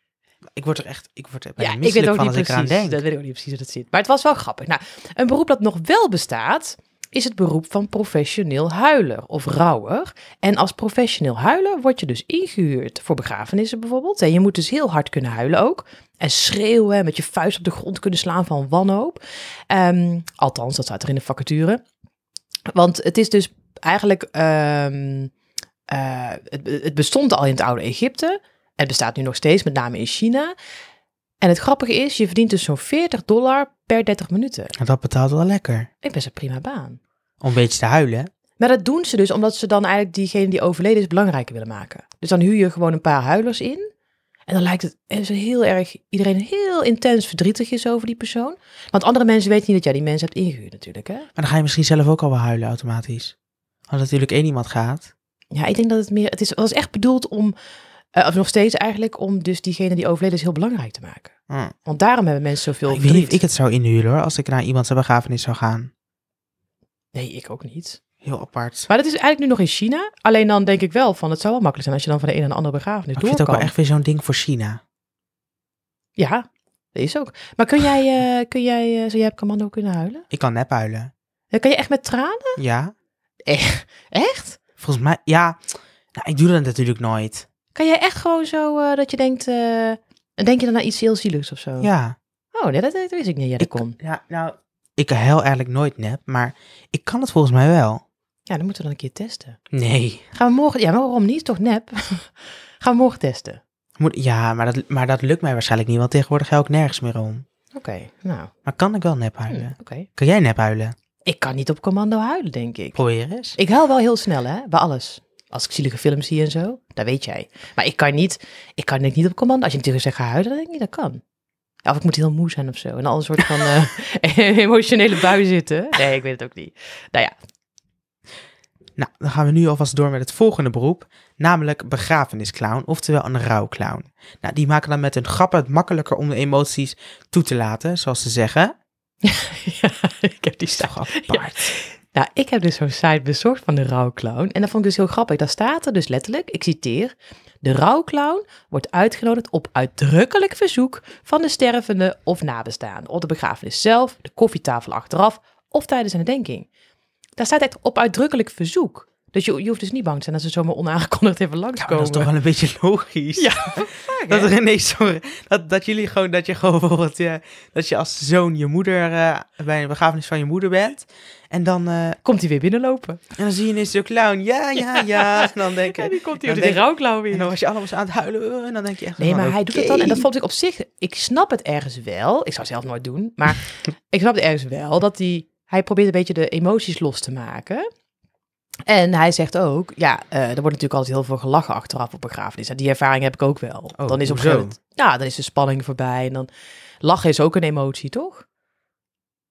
Ik word er echt, ik word er bijna ja, ik weet misselijk ook van niet als ik eraan precies. denk. Dat weet ik ook niet precies hoe dat zit. Maar het was wel grappig. Nou, een beroep dat nog wel bestaat is het beroep van professioneel huiler of rouwer. En als professioneel huiler word je dus ingehuurd voor begrafenissen bijvoorbeeld. En je moet dus heel hard kunnen huilen ook. En schreeuwen, en met je vuist op de grond kunnen slaan van wanhoop. Ehm, althans, dat staat er in de vacature. Want het is dus eigenlijk... ehm, eh, het, het bestond al in het oude Egypte. Het bestaat nu nog steeds, met name in China. En het grappige is, je verdient dus zo'n 40 dollar per 30 minuten. Nou, Dat betaalt wel lekker. Ik best een prima baan. Om een beetje te huilen. hè? Maar dat doen ze dus omdat ze dan eigenlijk diegene die overleden is belangrijker willen maken. Dus dan huur je gewoon een paar huilers in. En dan lijkt het en zo heel erg, iedereen heel intens verdrietig is over die persoon. Want andere mensen weten niet dat jij die mensen hebt ingehuurd natuurlijk. Hè? Maar dan ga je misschien zelf ook al wel huilen automatisch. Als natuurlijk één iemand gaat. Ja, ik denk dat het meer, het is, het was echt bedoeld om, eh, of nog steeds eigenlijk, om dus diegene die overleden is heel belangrijk te maken. Hm. Want daarom hebben mensen zoveel Ik weet niet verdriet. of ik het zou inhuren hoor, als ik naar iemand zijn begrafenis zou gaan. Nee, ik ook niet. Heel apart. Maar dat is eigenlijk nu nog in China. Alleen dan denk ik wel van, het zou wel makkelijk zijn als je dan van de een naar de andere begrafenis Ik door vind het ook kan. wel echt weer zo'n ding voor China. Ja, dat is ook. Maar kun jij, eh, kun jij eh, zo jij hebt commando kunnen huilen? Ik kan nep huilen. Ja, Kan je echt met tranen? Eh, Ja. Echt? Volgens mij, ja. Nou, ik doe dat natuurlijk nooit. Kan jij echt gewoon zo eh, dat je denkt, eh, denk je dan naar iets heel zieligs of zo? Ja. Oh, nee, dat, dat wist ik niet. Ja, dat Ik- kon. ja nou, ik huil eigenlijk nooit nep, maar ik kan het volgens mij wel. Ja, dan moeten we dan een keer testen. Nee. Gaan we morgen, ja, maar waarom niet? Toch nep? Gaan we morgen testen. Moet, ja, maar dat, maar dat lukt mij waarschijnlijk niet, want tegenwoordig huil ik nergens meer om. Oké, nou, Maar kan ik wel nep hm, huilen? oké. Kan jij nep huilen? Ik kan niet op commando huilen, denk ik. Probeer eens. Ik huil wel heel snel, hè, bij alles. Als ik zielige films zie en zo, dat weet jij. Maar ik kan niet, ik kan denk ik niet op commando. Als je natuurlijk zegt, ga huilen, dan denk ik niet, dat kan. Ja, of ik moet heel moe zijn of zo. En al een soort van eh, emotionele bui zitten. Nee, ik weet het ook niet. Nou ja, Nou, dan gaan we nu alvast door met het volgende beroep, namelijk begrafenisclown, oftewel een rouwclown. Nou, die maken dan met hun grappen het makkelijker om de emoties toe te laten, zoals ze zeggen. Ja, ik heb die Is toch staan. apart. Nou, ik heb dus zo'n site bezorgd van de rouwclown. En dat vond ik dus heel grappig. Daar staat er dus letterlijk, ik citeer... De rouwclown wordt uitgenodigd op uitdrukkelijk verzoek van de stervende of nabestaande. Op de begrafenis zelf, de koffietafel achteraf of tijdens een herdenking. Daar staat echt op uitdrukkelijk verzoek. Dus je, je hoeft dus niet bang te zijn als ze zomaar onaangekondigd even Ja, maar langskomen. Ah, dat is toch wel een beetje logisch. Ja, Dat er ineens zo'n- dat, dat jullie gewoon, dat je gewoon bijvoorbeeld, eh, dat je als zoon je moeder, eh, bij een begrafenis van je moeder bent. En dan, eh, Komt hij weer binnenlopen? en dan zie je ineens zo'n clown, ja, ja, ja. En dan denk Ja, je, die komt dan hier de denk- rouwclown en weer. dan was je allemaal zo aan het huilen. En dan denk je echt, Nee, van, maar hij doet het dan. Ah, oké. En dat vond ik op zich. Ik snap het ergens wel. Ik zou het zelf nooit doen. Maar ik snap het ergens wel dat hij. Hij probeert een beetje de emoties los te maken. En hij zegt ook, ja, eh, er wordt natuurlijk altijd heel veel gelachen achteraf op begrafenis. En die ervaring heb ik ook wel. Oh, dan is op een hoezo? gegeven moment- ja, dan is de spanning voorbij. En dan lachen is ook een emotie, toch?